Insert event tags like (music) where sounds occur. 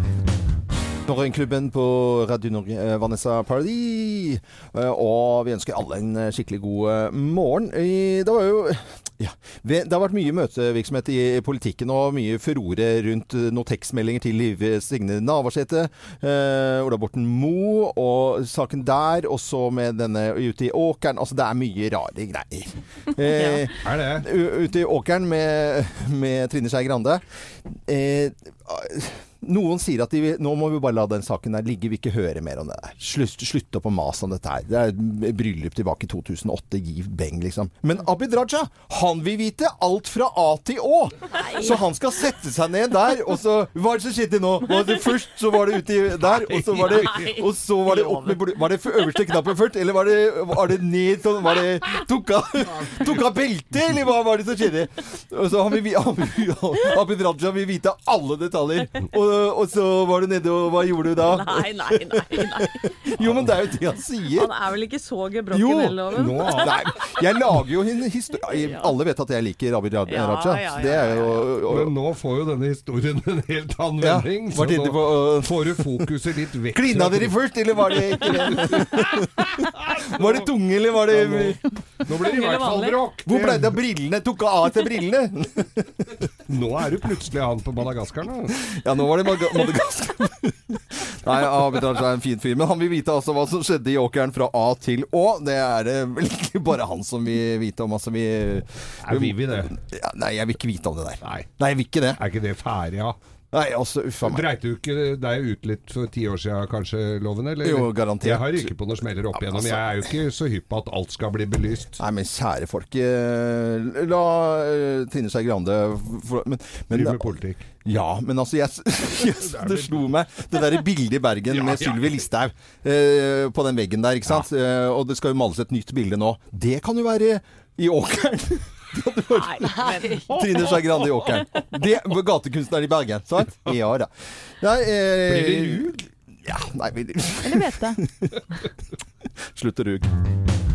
Morgenklubben på Radio Norge, eh, Vanessa Paradis. Eh, Og vi ønsker alle en eh, skikkelig god morgen. Det var jo ja, Det har vært mye møtevirksomhet i politikken og mye furore rundt noen tekstmeldinger til Liv Signe Navarsete, eh, Ola Borten Moe og saken der, og så med denne ute i åkeren. Altså, det er mye rare greier. (laughs) Eh, Er det? Ute i åkeren med, med Trine Skei Grande. Eh, noen sier at de, nå må vi bare la den saken der ligge, vi ikke høre mer om det der. Slutt, slutt opp å mase om dette her. Det er bryllup tilbake i 2008, gi beng, liksom. Men Abid Raja, han vil vite alt fra A til Å! Så han skal sette seg ned der, og så Hva er det som skjedde nå? Var det først så var det uti der, og så var det, og så var det opp med Var det øverste knappen først, eller var det, var det ned sånn? Var det Tok av, tok av beltet, eller hva var det som skjedde? Og så han vil, han vil, Abid Raja vil vite alle detaljer. Og, og så var du nede, og hva gjorde du da? (laughs) Nei, nei, nei. nei. (laughs) Jo, men det er jo det han sier. Han er vel ikke så gebrokken Jo! heller, Loven? Nå, Nei, jeg lager jo en historie Alle vet at jeg liker Abid Raja. Ja, ja, ja, Det er jo Men nå får jo denne historien en helt annen vending. var så nå på, uh, får du fokuset litt vekk. Klina dere først, eller var det ikke det? (laughs) Var det tunge, eller var det Ja, nå, nå blir det i hvert fall bråk. Hvor ble det av brillene? Tok av til brillene? Nå er du plutselig han på Madagaskar. nå. Ja, nå var det Mag- Madagaskar. Nei, Abid Raja er en fin fyr. Men han vil vite altså hva som skjedde i åkeren fra A til Å. Det er det vel ikke bare han som vil vite om. Altså, vi, Er vi det? Ja, nei, jeg vil ikke vite om det der. Nei. Nei, jeg vil ikke det. Er ikke det ferdig, ja? Nei, altså, uffa meg. Dreit du ikke deg ut litt for ti år siden, kanskje, Loven? Eller? Jo, garantert. Jeg har ryket på noen smeller opp igjennom. altså- Jeg er jo ikke så hypp på at alt skal bli belyst. Nei, men kjære folk. eh, La eh, Trine Skei Grande Driver med politikk. Ja, men altså jeg, yes, (laughs) Det slo meg. Det der bildet i Bergen (laughs) Ja, med ja. Sylvi Listhaug eh, på den veggen der, ikke sant. Eh, og det skal jo males et nytt bilde nå. Det kan jo være i åkeren. (laughs) (laughs) Trine Skei Grande i åkeren. Det var gatekunstner i Bergen, sant? Ja da. Nei, eh, Blir det rug? Ja, nei, vi- Eller vet det. (laughs) Slutt å ruge.